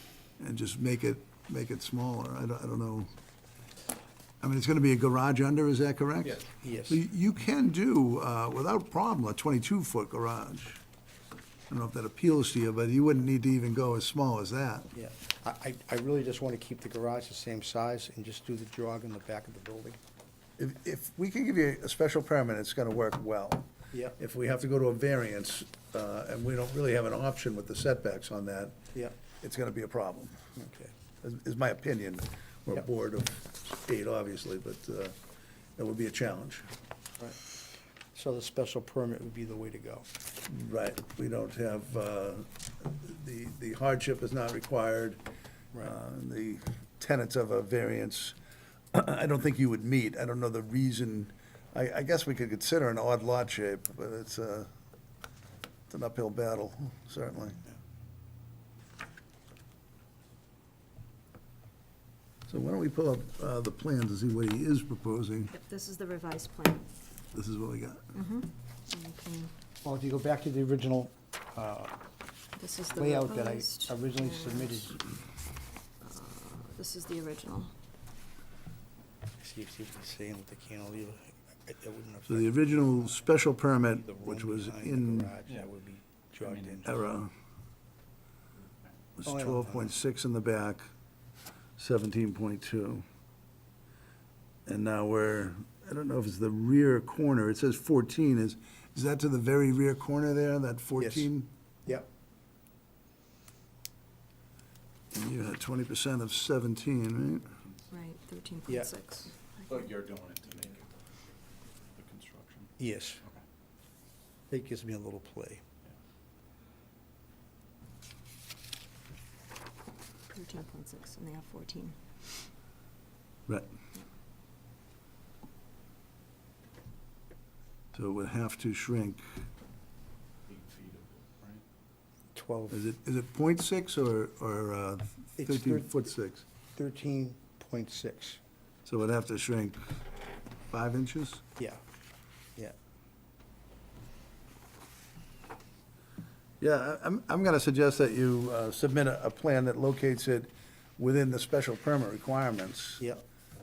and just make it, make it smaller. I don't, I don't know. I mean, it's gonna be a garage under, is that correct? Yes. Yes. So You you can do, uh, without problem, a twenty-two foot garage. I don't know if that appeals to you, but you wouldn't need to even go as small as that. Yeah, I, I- I really just want to keep the garage the same size and just do the jog in the back of the building. If, if we can give you a special permit, it's gonna work well. Yeah. If we have to go to a variance, uh, and we don't really have an option with the setbacks on that. Yeah. It's gonna be a problem, Okay. is, is my opinion. We're Yeah. a board of eight, obviously, but, uh, it would be a challenge. Right. So the special permit would be the way to go. Right, we don't have, uh, the, the hardship is not required. Right. Uh, The tenets of a variance, I don't think you would meet. I don't know the reason. I, I guess we could consider an odd lot shape, but it's a, it's an uphill battle, certainly. So why don't we pull up, uh, the plans and see what he is proposing? Yep, this is the revised plan. This is what we got. And you can- Well, if you go back to the original uh, This is the layout that I revised. originally and submitted, This is the original. see if it's the same with the cantilever. I- I wouldn't have- So the original special permit, The room which was behind the in garage, That would be jogged in. error, was Oh, I don't twelve point six in the back, seventeen point two. And now we're, I don't know if it's the rear corner, it says fourteen, is, is that to the very rear corner there, that fourteen? Yep, You had twenty percent of seventeen, right? Right, thirteen point six. But you're doing it to make it the construction. yes. Okay. That gives me a little play. Thirteen point six, and they have fourteen. Right. So it would have to shrink, Eight feet of it, right? Twelve, is it, is it point six or, or uh, It's thirteen thir- foot six? thirteen point six, So it would have to shrink five inches? yeah, yeah. Yeah, I- I'm, I'm going to suggest that you uh, submit a, a plan that locates it within the special permit requirements. Yep,